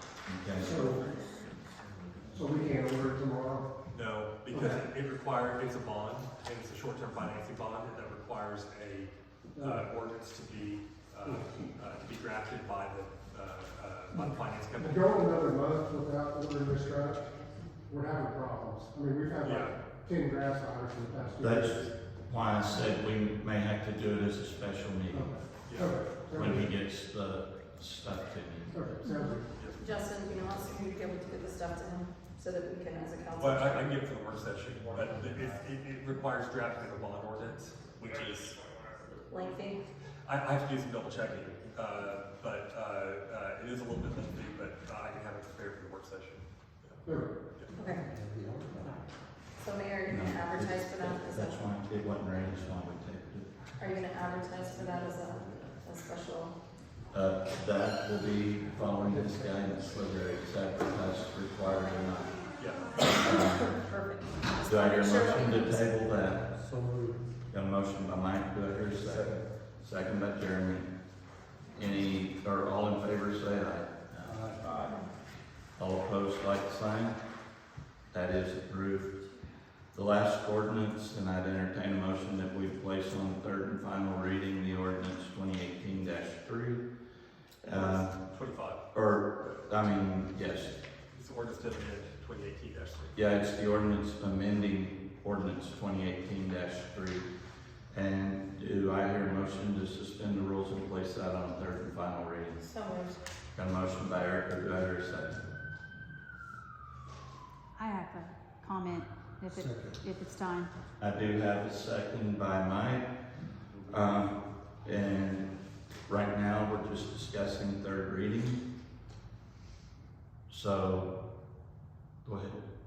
Okay. So, so we can't order tomorrow? No, because it- it requires, it's a bond, and it's a short-term financing bond, and that requires a, uh, ordinance to be, uh, uh, to be drafted by the, uh, uh, by the finance If we company. go another month without ordering this trash, we're having problems. I mean, we've had Yeah. like ten grasshoppers in the past two That's years. why I said we may have to do it as a special meeting Yeah, Okay, when he okay, gets the stuff to me. okay, sounds good. Justin, you know, as soon as you're able to get the stuff to him, so that we can, as a council. but I, I can get it for the work session, but it, it, it requires drafting of a bond ordinance, which is, Lengthy, I, I have to do some double checking, uh, but, uh, uh, it is a little bit lengthy, but uh, I can have it prepared for the work session. Good. okay. So Mayor, are you gonna advertise for that as That's a, why it wasn't ready, that's why we taped it. are you gonna advertise for that as uh, a, a special? Uh, that will be following this guidance, whether it's advertised required or not. Yeah, Perfect. Just Do I hear a make sure motion that we- to table that? So Got a motion by Mike, do I hear a second? Second by Jeremy. Any, or all in favor, say aye. Aye. All opposed, like sign. That is approved. The last ordinance, and I'd entertain a motion that we place on third and final reading, the ordinance twenty eighteen three. Uh, twenty-five, or, I mean, yes, it's ordinance to amend twenty eighteen dash three. yeah, it's the ordinance amending ordinance twenty eighteen three. And do I hear a motion to suspend the rules and place that on third and final reading? So moved. Got a motion by Erica, do I hear a second? I have a comment if it, if it's time. I do have a second by Mike. Um, and right now, we're just discussing third reading. So, go ahead.